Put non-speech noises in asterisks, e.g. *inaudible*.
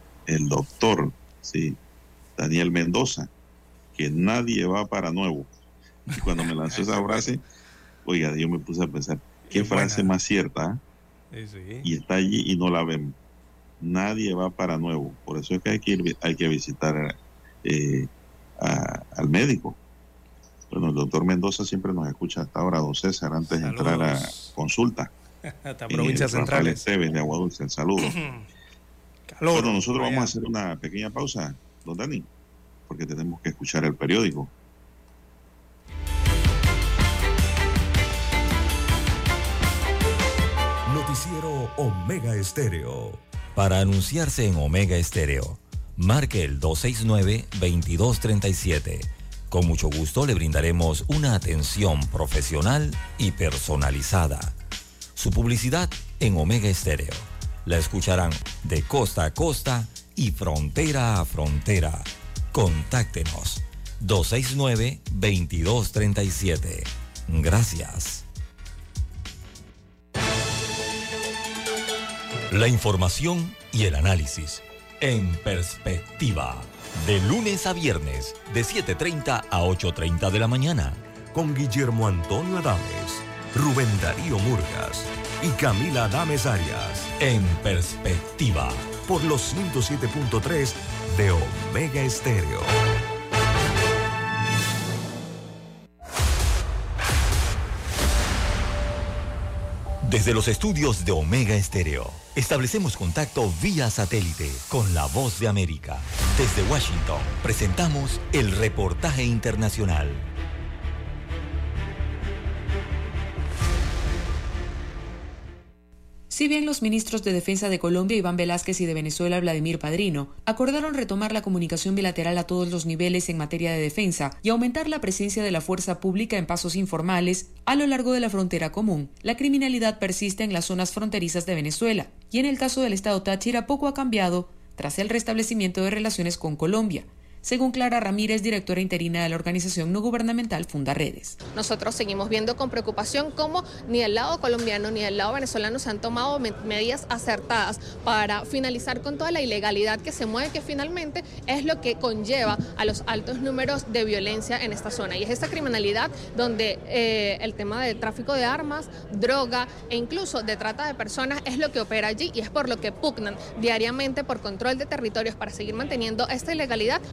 el doctor, sí Daniel Mendoza, que nadie va para nuevo. Y cuando me lanzó esa *laughs* frase, oiga, yo me puse a pensar, ¿qué frase más cierta? Y está allí y no la vemos. Nadie va para nuevo. Por eso es que hay que, ir, hay que visitar eh, al médico. Bueno, el doctor Mendoza siempre nos escucha hasta ahora, don César, antes de entrar a consulta. *laughs* Hasta provincias centrales. de Agua Dulce, el saludo. *clears throat* bueno, nosotros vamos a hacer una pequeña pausa don Dani, porque tenemos que escuchar el periódico. Noticiero Omega Estéreo. Para anunciarse en Omega Estéreo, marque el 269-2237. Con mucho gusto le brindaremos una atención profesional y personalizada Su publicidad en Omega Estéreo. La escucharán de costa a costa y frontera a frontera. Contáctenos 269-2237. Gracias. La información y el análisis en perspectiva. De lunes a viernes, de 7.30 a 8.30 de la mañana. Con Guillermo Antonio Adames, Rubén Darío Murgas y Camila Adames Arias. En perspectiva. Por los 107.3 de Omega Estéreo. Desde los estudios de Omega Estéreo, establecemos contacto vía satélite con la voz de América. Desde Washington, presentamos el reportaje internacional. Si bien los ministros de Defensa de Colombia, Iván Velázquez, y de Venezuela, Vladimir Padrino, acordaron retomar la comunicación bilateral a todos los niveles en materia de defensa y aumentar la presencia de la fuerza pública en pasos informales a lo largo de la frontera común, la criminalidad persiste en las zonas fronterizas de Venezuela, y en el caso del estado Táchira poco ha cambiado tras el restablecimiento de relaciones con Colombia según Clara Ramírez, directora interina de la organización no gubernamental Funda Redes. Nosotros seguimos viendo con preocupación cómo ni el lado colombiano ni el lado venezolano se han tomado medidas acertadas para finalizar con toda la ilegalidad que se mueve, que finalmente es lo que conlleva a los altos números de violencia en esta zona. Y es esta criminalidad donde eh, el tema del tráfico de armas, droga e incluso de trata de personas es lo que opera allí y es por lo que pugnan diariamente por control de territorios para seguir manteniendo esta ilegalidad.